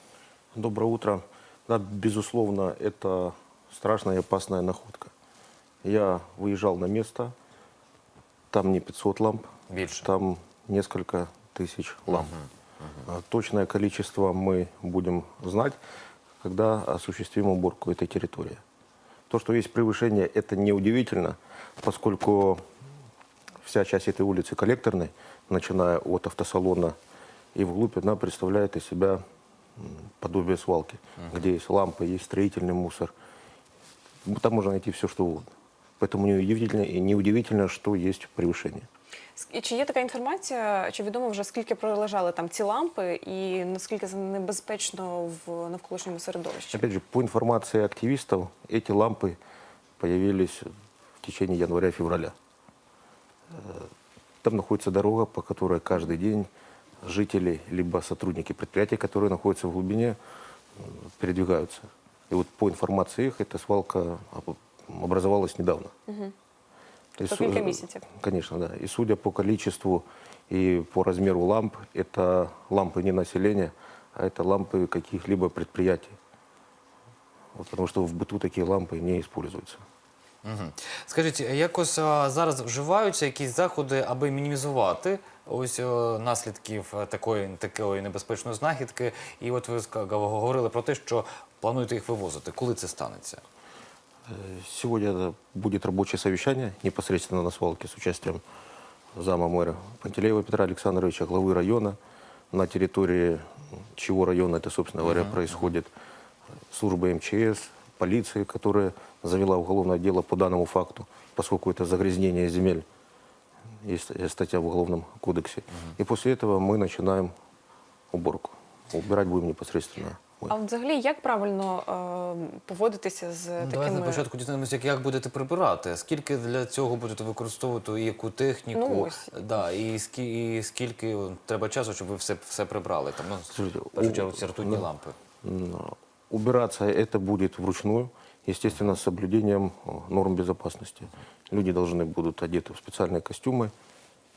Доброе утро. Да, безусловно, это страшная и опасная находка. Я выезжал на место, там не 500 ламп, Більше. там несколько тысяч ламп. Угу. Точное количество мы будем знать, когда осуществим уборку этой территории. То, что есть превышение, это неудивительно, поскольку вся часть этой улицы коллекторной, начиная от автосалона и вглубь, она представляет из себя подобие свалки, где есть лампы, есть строительный мусор. Там можно найти все, что угодно. Поэтому неудивительно, неудивительно, что есть превышение. І чи є така інформація? Чи відомо вже скільки пролежали там ці лампи, і наскільки це небезпечно в навколишньому середовищі? Опять же, по інформації активістів, ці лампи з'явились в течение января-февраля. Е, там находится дорога, по которой каждый день жители либо сотрудники предприятий, которые находятся в глубине, передвигаются. И вот по информации их эта свалка образовалась недавно. Угу. Сколько э, месяцев? Конечно, да. И судя по количеству і по размеру ламп, це лампи не населення, а це лампи каких-либо предприятий. Вот потому что в быту такие лампы не використовуються. Угу. Скажіть, э, якось а, зараз вживаються якісь заходи, аби мінімізувати ось о, наслідків е, такої такої небезпечної знахідки? І от ви говорили про те, що плануєте їх вивозити. Коли це станеться? Сегодня будет рабочее совещание непосредственно на свалке с участием зама мэра Пантелеева Петра Александровича, главы района, на территории чего района это, собственно говоря, происходит, служба МЧС, полиции, которая завела уголовное дело по данному факту, поскольку это загрязнение земель, есть э, статья в Уголовном кодексе. И после этого мы начинаем уборку. Убирать будем непосредственно. А взагалі, як правильно е, поводитися з такими... Давайте на початку дізнаємося, як, будете прибирати, скільки для цього будете використовувати і яку техніку, Ну, да, і, скі, і скільки треба часу, щоб ви все, все прибрали. Там, ну, Слушайте, першу у- чергу, ці ртутні да. лампи. Ну, Убиратися це буде вручну, звісно, з с соблюдением норм безпеки. Люди повинні будут одіти в спеціальні костюми,